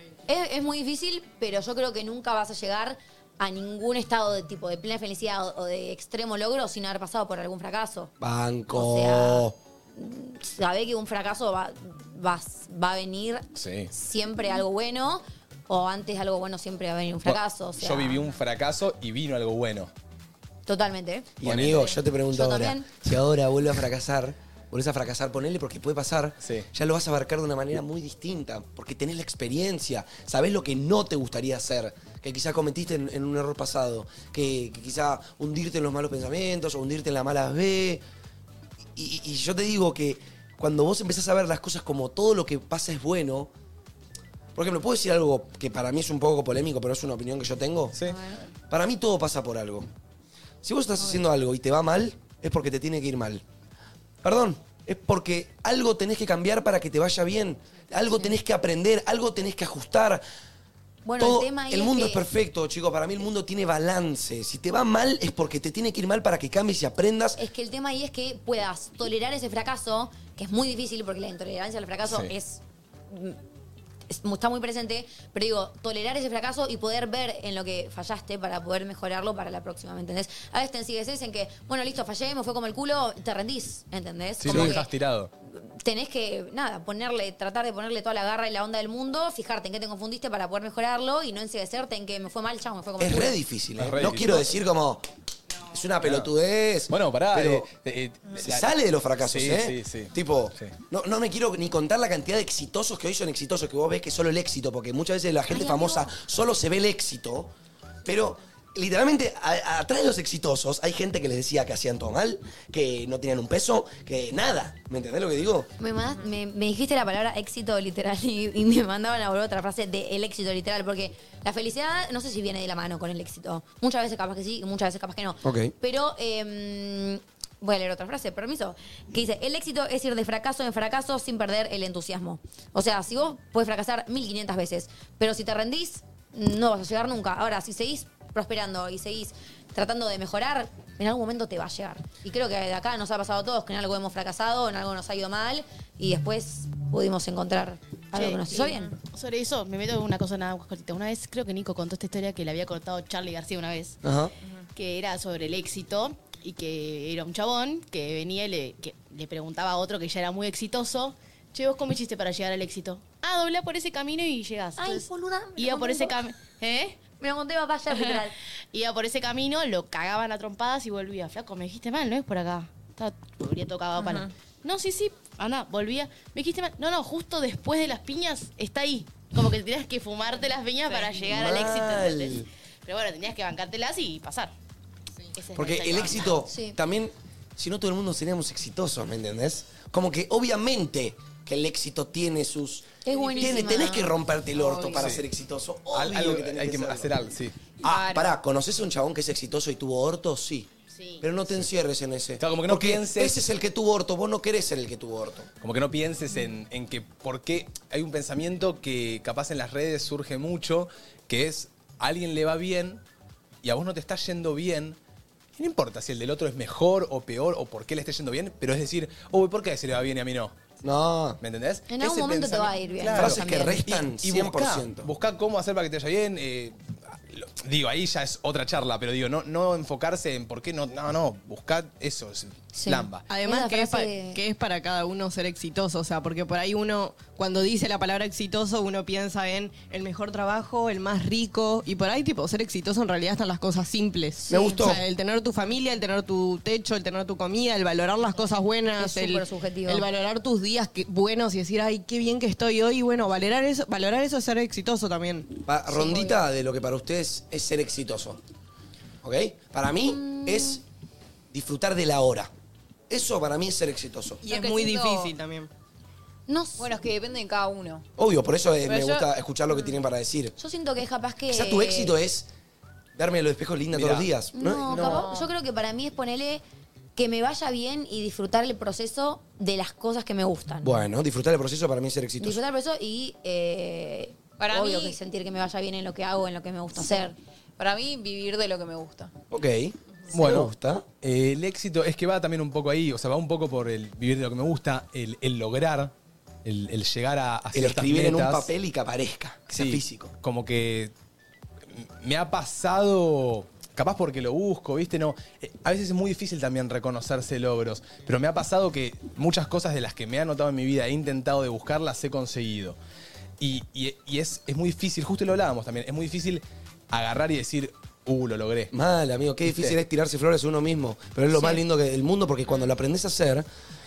Es, es muy difícil, pero yo creo que nunca vas a llegar a ningún estado de tipo de plena felicidad o, o de extremo logro sin haber pasado por algún fracaso. Banco. Sabés que un fracaso va, va, va a venir Sí. siempre algo bueno o antes algo bueno siempre va a venir un fracaso. o sea, Yo viví un fracaso y vino algo bueno. Totalmente. Y amigo, yo te pregunto Yo ahora, también. si ahora vuelve a fracasar, volvés a fracasar, ponele porque puede pasar, ya lo vas a abarcar de una manera muy distinta, porque tenés la experiencia, sabés lo que no te gustaría hacer, que quizá cometiste en, en un error pasado, que, que quizá hundirte en los malos pensamientos o hundirte en la mala B. Y, y- y yo te digo que cuando vos empezás a ver las cosas como todo lo que pasa es bueno, por ejemplo, ¿puedo decir algo que para mí es un poco polémico, pero es una opinión que yo tengo? Sí. Para mí todo pasa por algo. Si vos estás haciendo algo y te va mal, es porque te tiene que ir mal. Perdón, es porque algo tenés que cambiar para que te vaya bien. Algo tenés que aprender, algo tenés que ajustar. Bueno, Todo- el tema ahí es mundo que- es perfecto, chicos. Para mí el mundo tiene balance. Si te va mal, es porque te tiene que ir mal para que cambies y aprendas. Es que el tema ahí es que puedas tolerar ese fracaso, que es muy difícil porque la intolerancia al fracaso Sí. es, mm, es- está muy presente, pero digo, tolerar ese fracaso y poder ver en lo que fallaste para poder mejorarlo para la próxima, ¿me entendés? A veces te ensigueces en que, bueno, listo, fallé, me fue como el culo, te rendís, ¿entendés? Sí, Como lo que dejas tirado. tenés que, nada, ponerle, tratar de ponerle toda la garra y la onda del mundo, fijarte en qué te confundiste para poder mejorarlo y no enseguecerte en que me fue mal, chao, me fue como Es el culo. re difícil. ¿eh? Es re no difícil. quiero decir como. Es una pelotudez. Bueno, pará. Pero eh, eh, se la- sale de los fracasos, Sí, ¿eh? Sí, sí. Tipo, Sí. no, no me quiero ni contar la cantidad de exitosos que hoy son exitosos, que vos ves que solo el éxito, porque muchas veces la gente famosa solo se ve el éxito, pero literalmente a- atrás de los exitosos hay gente que les decía que hacían todo mal, que no tenían un peso, que nada. ¿Me entendés lo que digo? Me, mandás- me- me dijiste la palabra éxito literal y, y me mandaban a volver otra frase de el éxito literal, porque la felicidad no sé si viene de la mano con el éxito. Muchas veces capaz que sí y muchas veces capaz que no. Ok. Pero eh, voy a leer otra frase, permiso, que dice, el éxito es ir de fracaso en fracaso sin perder el entusiasmo. O sea, si vos puedes fracasar 1500 veces, pero si te rendís, no vas a llegar nunca. Ahora, si seguís prosperando y seguís tratando de mejorar, en algún momento te va a llegar. Y creo que de acá nos ha pasado a todos, que en algo hemos fracasado, en algo nos ha ido mal, y después pudimos encontrar algo Che, que nos hizo y bien. Sobre eso, me meto una cosa nada más cortita. Una vez creo que Nico contó esta historia que le había contado Charlie García una vez. Ajá. que era sobre el éxito y que era un chabón que venía y le, que le preguntaba a otro que ya era muy exitoso, che, vos cómo hiciste para llegar al éxito? Ah, doblá por ese camino y llegás. Ay, Entonces, boluda. me Iba lo por ese contó. camino. ¿Eh? Me lo conté papá ayer, literal. Iba por ese camino, lo cagaban a trompadas y volvía. Flaco, me dijiste mal, no es por acá. Estaba, habría tocado para. Ajá. No, sí, sí, anda, volvía. Me dijiste mal. No, no, justo después de las piñas está ahí. Como que tenías que fumarte las piñas para llegar al éxito. Mal. ¿entendés? Pero bueno, tenías que bancártelas y pasar. Ese es Porque nuestro el lema. éxito Sí. también, si no todo el mundo seríamos exitosos, ¿me entendés? Como que obviamente que el éxito tiene sus... Es buenísima. tiene- tenés que romperte el orto Obvio. para Sí. ser exitoso. Al- Obvio algo que tenés hay que que hacer algo, sí. Ah, pará, ¿conoces a un chabón que es exitoso y tuvo orto? Sí. Pero no te encierres en ese. como que no Porque pienses- Ese es el que tuvo orto, vos no querés ser el que tuvo orto. Como que no pienses en, en que por qué hay un pensamiento que capaz en las redes surge mucho, que es a alguien le va bien y a vos no te está yendo bien. Y no importa si el del otro es mejor o peor o por qué le esté yendo bien, pero es decir, uy, ¿por qué a ese le va bien y a mí no? No. ¿Me entendés? En algún momento te va a ir bien. Claro. Frases que restan Y, y buscá, 100%. buscá cómo hacer para que te vaya bien. eh, lo- digo, ahí ya es otra charla, pero digo, no, no enfocarse en por qué no, no, no, buscá eso, es lamba. Además, Esa que es, pa- frase- que es para cada uno ser exitoso. O sea, porque por ahí uno, cuando dice la palabra exitoso, uno piensa en el mejor trabajo, el más rico. Y por ahí, tipo, ser exitoso en realidad están las cosas simples. Me gustó. O sea, el tener tu familia, el tener tu techo, el tener tu comida, el valorar las cosas buenas. Es el, súper subjetivo. el valorar tus días que- buenos y decir, ay, qué bien que estoy hoy. Y bueno, valorar eso, valorar eso es ser exitoso también. Va, rondita de lo que para ustedes es ser exitoso. ¿Ok? Para mí Mm. es disfrutar de la hora. Eso para mí es ser exitoso. Y Lo es que muy siento- difícil también. No, Bueno, es que depende de cada uno. Obvio, por eso eh, Pero me yo- Mm. gusta escuchar lo que tienen para decir. yo siento que es capaz que... Quizá Eh. tu éxito es darme los espejos linda todos los días. No, capaz- yo creo que para mí es ponerle que me vaya bien y disfrutar el proceso de las cosas que me gustan. Bueno, disfrutar el proceso para mí es ser exitoso. Disfrutar el proceso y eh, Para obvio mí- que sentir que me vaya bien en lo que hago, en lo que me gusta hacer. Para mí, vivir de lo que me gusta. Ok. Bueno, Me gusta. eh, el éxito es que va también un poco ahí, o sea, va un poco por el vivir de lo que me gusta, el, el lograr, el, el llegar a, a El ciertas escribir en un metas. papel y que aparezca, que sea Sí, físico. Como que me ha pasado, capaz porque lo busco, ¿viste? No, eh, a veces es muy difícil también reconocerse logros, pero me ha pasado que muchas cosas de las que me ha notado en mi vida he intentado de buscar, las he conseguido. Y, y- y es, es muy difícil, justo lo hablábamos también, es muy difícil agarrar y decir, uh, lo logré. Mal, amigo, qué difícil ¿Viste? es tirarse flores a uno mismo. Pero es lo Sí. más lindo que- del mundo porque cuando lo aprendes a hacer,